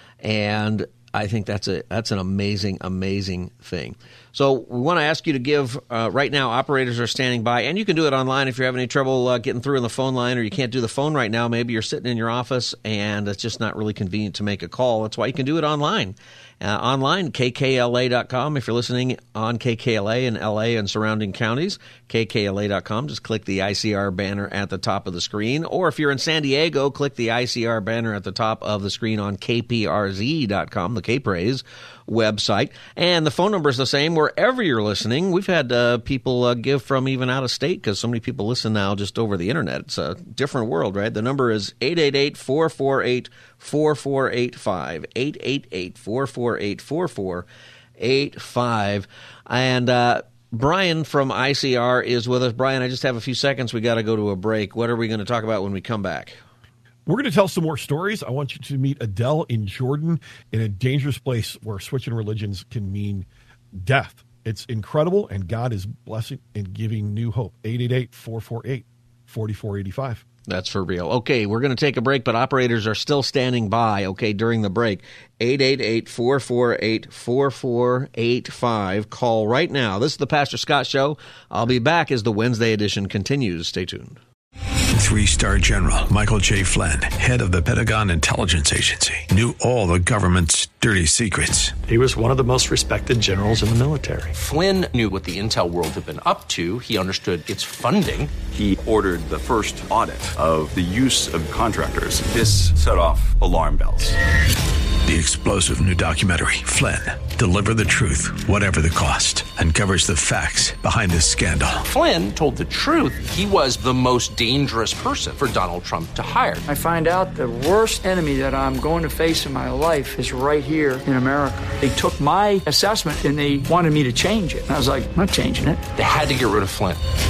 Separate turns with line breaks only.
And I think that's a that's an amazing amazing thing. So we want to ask you to give uh, right now. Operators are standing by, and you can do it online if you're having any trouble uh, getting through in the phone line, or you can't do the phone right now. Maybe you're sitting in your office and it's just not really convenient to make a call. That's why you can do it online uh, online, kkla.com. If you're listening on KKLA in LA and surrounding counties, kkla.com. Just click the ICR banner at the top of the screen. Or if you're in San Diego, click the ICR banner at the top of the screen on kprz.com, the K-Praise website. And the phone number is the same wherever you're listening. We've had uh, people uh, give from even out of state because so many people listen now just over the internet. It's a different world, right? The number is 888 448 4485. 888 448 4485. And, uh, Brian from ICR is with us. Brian, I just have a few seconds. We got to go to a break. What are we going to talk about when we come back?
We're going to tell some more stories. I want you to meet Adele in Jordan in a dangerous place where switching religions can mean death. It's incredible, and God is blessing and giving new hope. 888 448 4485.
That's for real. Okay, we're going to take a break, but operators are still standing by, okay, during the break. 888 448 4485. Call right now. This is the Pastor Scott Show. I'll be back as the Wednesday edition continues. Stay tuned.
Three star general Michael J. Flynn, head of the Pentagon Intelligence Agency, knew all the government's dirty secrets.
He was one of the most respected generals in the military.
Flynn knew what the intel world had been up to, he understood its funding.
He ordered the first audit of the use of contractors. This set off alarm bells.
The explosive new documentary, Flynn, Deliver the Truth, Whatever the Cost, and covers the facts behind this scandal.
Flynn told the truth. He was the most dangerous person for Donald Trump to hire.
I find out the worst enemy that I'm going to face in my life is right here in America. They took my assessment and they wanted me to change it. And I was like, I'm not changing it.
They had to get rid of Flynn